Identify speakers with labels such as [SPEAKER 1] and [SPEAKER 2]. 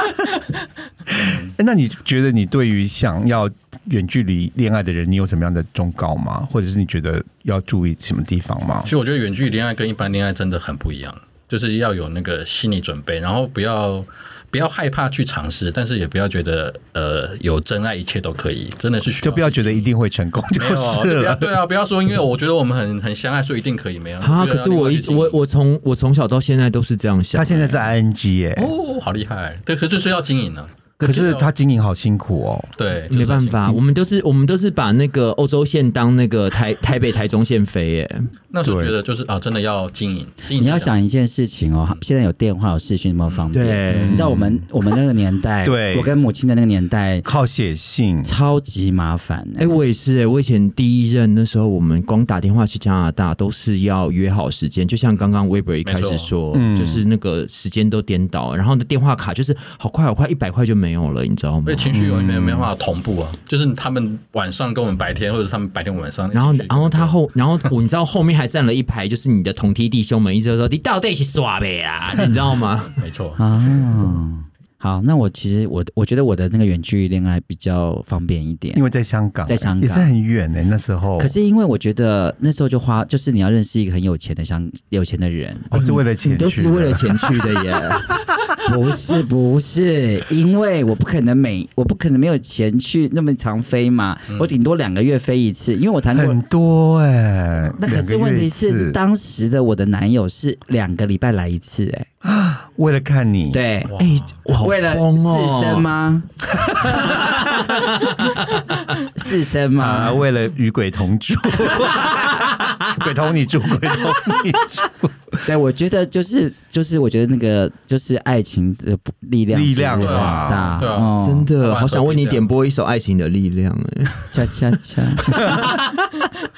[SPEAKER 1] 哎那你觉得你对于想要远距离恋爱的人，你有什么样的忠告吗？或者是你觉得要注意什么地方吗
[SPEAKER 2] 其？实我觉得远距离恋爱跟一般恋爱真的很不一样，就是要有那个心理准备，然后不要不要害怕去尝试，但是也不要觉得呃有真爱一切都可以，真的是需
[SPEAKER 1] 就不要觉得一定会成功就
[SPEAKER 2] 没有啊
[SPEAKER 1] 是
[SPEAKER 2] 就不要
[SPEAKER 1] 了。
[SPEAKER 2] 对啊，不要说，因为我觉得我们很很相爱，所以一定可以没有
[SPEAKER 3] 啊！可是我一我我从我从小到现在都是这样想。
[SPEAKER 1] 他现在是 ING 哎、
[SPEAKER 2] 哦，好厉害，对，可就是要经营啊，
[SPEAKER 1] 可是
[SPEAKER 4] 哦
[SPEAKER 1] 他经营好辛苦哦。
[SPEAKER 2] 对，就是
[SPEAKER 3] 没办
[SPEAKER 2] 要经营。
[SPEAKER 3] 法，我们都是我们都是把那个欧洲线当那个台台北台中线飞耶。
[SPEAKER 2] 那时候
[SPEAKER 1] 对
[SPEAKER 2] 觉得就是啊，真的要经营，经营
[SPEAKER 4] 你要
[SPEAKER 2] 这样
[SPEAKER 4] 想一件事情哦，现在有电话有视讯那么方便。
[SPEAKER 3] 对
[SPEAKER 4] 你知道我们我们那个年代，
[SPEAKER 1] 对
[SPEAKER 4] 我跟母亲的那个年代，
[SPEAKER 1] 靠写信，
[SPEAKER 4] 超级麻烦、
[SPEAKER 3] 哎、
[SPEAKER 4] 哎、
[SPEAKER 3] 我也是哎、我以前第一任那时候，我们光打电话去加拿大都是要约好时间，就像刚刚 Weber 一开始说，就是那个时间都颠倒，然后的电话卡就是好快好快，一百块就没有了，你知道吗
[SPEAKER 2] 所以？情绪有没有没办法同步啊？就是他们晚上跟我们白天，或者是他们白天晚上。
[SPEAKER 3] 然后
[SPEAKER 2] 情绪，
[SPEAKER 3] 然后他后，然后我你知道后面还站了一排，就是你的同梯弟兄们，一直都说你到底是耍呗啊，你知道吗？
[SPEAKER 2] 没错，
[SPEAKER 4] 啊，好，那我其实我我觉得我的那个远距离恋爱比较方便一点
[SPEAKER 1] 因。为在香港，
[SPEAKER 4] 在香
[SPEAKER 1] 也
[SPEAKER 4] 港
[SPEAKER 1] 是很远哎、那时候。
[SPEAKER 4] 可是因为我觉得那时候就花，就是你要认识一个很有钱的香有钱的人，
[SPEAKER 1] 我哦是为了钱
[SPEAKER 3] 你
[SPEAKER 1] 去的，
[SPEAKER 3] 都是为了钱去 的耶。
[SPEAKER 4] 不是不是，因为我不可能每我不可能没有钱去那么常飞嘛，
[SPEAKER 1] 嗯
[SPEAKER 4] 我顶多两个月飞一次，因为我谈
[SPEAKER 1] 很
[SPEAKER 4] 过。
[SPEAKER 1] 多哎、
[SPEAKER 4] 那可
[SPEAKER 1] 两
[SPEAKER 4] 是
[SPEAKER 1] 个
[SPEAKER 4] 问
[SPEAKER 1] 月
[SPEAKER 4] 题
[SPEAKER 1] 一
[SPEAKER 4] 是，
[SPEAKER 1] 次
[SPEAKER 4] 当时的我的男友是两个礼拜来一次、哎，
[SPEAKER 1] 为了看你，
[SPEAKER 4] 对，
[SPEAKER 2] 哇
[SPEAKER 3] 哎、我好
[SPEAKER 4] 为了
[SPEAKER 3] 疯哦
[SPEAKER 4] 四 升吗？四升
[SPEAKER 1] 啊，
[SPEAKER 4] 吗？
[SPEAKER 1] 为了与鬼同住，鬼同你住，鬼同你 住，
[SPEAKER 4] 对，我觉得就是就是，我觉得那个就是爱情的力量
[SPEAKER 1] 力量
[SPEAKER 4] 就是很
[SPEAKER 1] 啊
[SPEAKER 4] 大，
[SPEAKER 2] 对啊
[SPEAKER 4] 哦
[SPEAKER 3] 真的
[SPEAKER 2] 哇
[SPEAKER 3] 好想为你点播一首《爱情的力量》 哎，
[SPEAKER 4] 恰恰恰。